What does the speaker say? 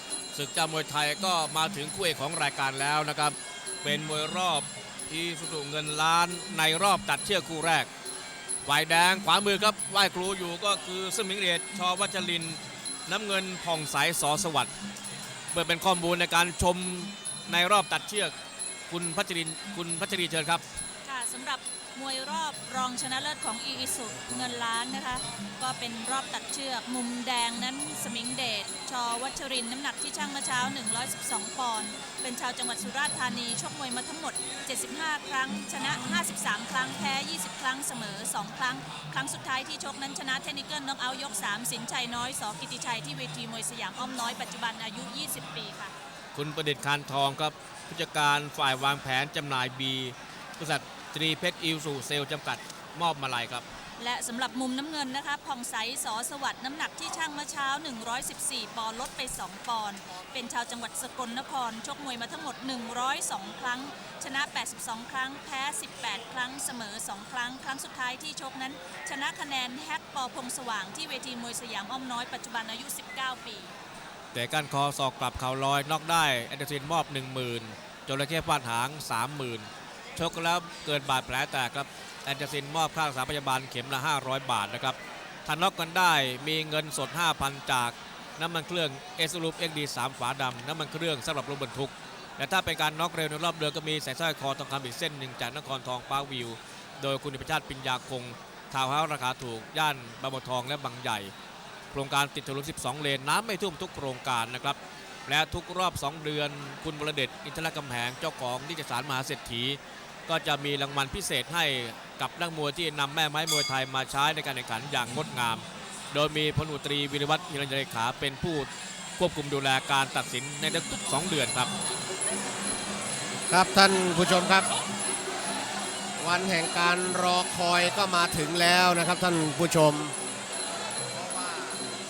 ศึกเจ้ามวยไทยก็มาถึงคู่เอกของรายการแล้วนะครับ เป็นมวยรอบอีสุสุเงินล้านในรอบตัดเชือกคู่แรกฝ่ายแดงขวามือครับไหว้ครูอยู่ก็คือสมิงเดชชอวัชรินน้ำเงินผ่องใสสอสวัสดิ์เพื่อเป็นข้อมูลในการชมในรอบตัดเชือก คุณพัชรินคุณพัชรีเชิญครับค่ะสำหรับ มวยรอบรองชนะเลิศของอีอิสุเงินล้านนะคะ ก็เป็นรอบตัดเชือกมุมแดงนั้นสมิงเดชชอวัชรินน้ำหนักที่ช่างเมื่อเช้า 112 ปอนด์เป็นชาวจังหวัดสุราษฎร์ธานีชกมวยมาทั้งหมด 75 ครั้ง ชนะ 53 ครั้งแพ้ 20 ครั้งเสมอ 2 ครั้ง ครั้งสุดท้ายที่ชกนั้นชนะเทนิเกิลน็อกเอาท์ยก 3 สินชัยน้อยสอกิติชัยที่เวทีมวยสยามอ้อมน้อยปัจจุบันอายุ 20 ปีค่ะ คุณประดิษฐ์คานทองครับผู้จัดการฝ่ายวางแผนจำหน่ายบีบริษัท ตรีเพชรอิวสูเซลล์จำกัดมอบมาลัยครับ และสำหรับมุมน้ำเงินนะคะผ่องใสสอสวัสดิ์น้ำหนักที่ช่างเมื่อเช้า 114 ปอนด์ลดไป 2 ปอนด์เป็นชาวจังหวัดสกลนคร ชกมวยมาทั้งหมด 102 ครั้ง ชนะ 82 ครั้ง แพ้ 18 ครั้งเสมอ 2 ครั้ง ครั้งสุดท้ายที่ชกนั้น ชนะคะแนนแฮกปอพงสว่างที่เวทีมวยสยามอ้อมน้อยปัจจุบันอายุ 19 ปีแต่การคอศอกกลับเข่าลอยนอกได้แอนเดอร์ซินมอบ 10,000จระเข้ฟาดหาง 30,000 ชกแล้วเกินบาดแผลแตกครับแอนเดอร์ซินมอบค่ารักษาพยาบาลเข็มละ 500 บาทนะครับถ้าน็อกกันได้มีเงินสด 5,000 จากน้ำมันเครื่องเอสลูปเอ็กดีสามฝาดำน้ำมันเครื่องสำหรับรถบรรทุกและถ้าเป็นการน็อกเร็วในรอบเดือนก็มีสายสร้อยคอทองคำอีกเส้นหนึ่งจากนครทองปาวิว โดยคุณประชาติปิญญาคงทาวเฮาราคาถูกย่านบางบัวทองและบางใหญ่ โครงการติดถนน 12 เลนน้ำไม่ท่วมทุกโครงการนะครับ และทุกรอบ 2 เดือนคุณบรเดชอินทรกำแหงเจ้าของนิตยสารมหาเศรษฐี ก็จะมีรางวัลพิเศษให้กับนักมวยที่นำแม่ไม้มวยไทยมาใช้ในการแข่งขันอย่างงดงาม โดยมีพลอุตรีวิรวัฒน์ฮิรัญเลขาเป็นผู้ควบคุมดูแลการตัดสินในทุกๆ2เดือนครับ ครับท่านผู้ชมครับ วันแห่งการรอคอยก็มาถึงแล้วนะครับท่านผู้ชม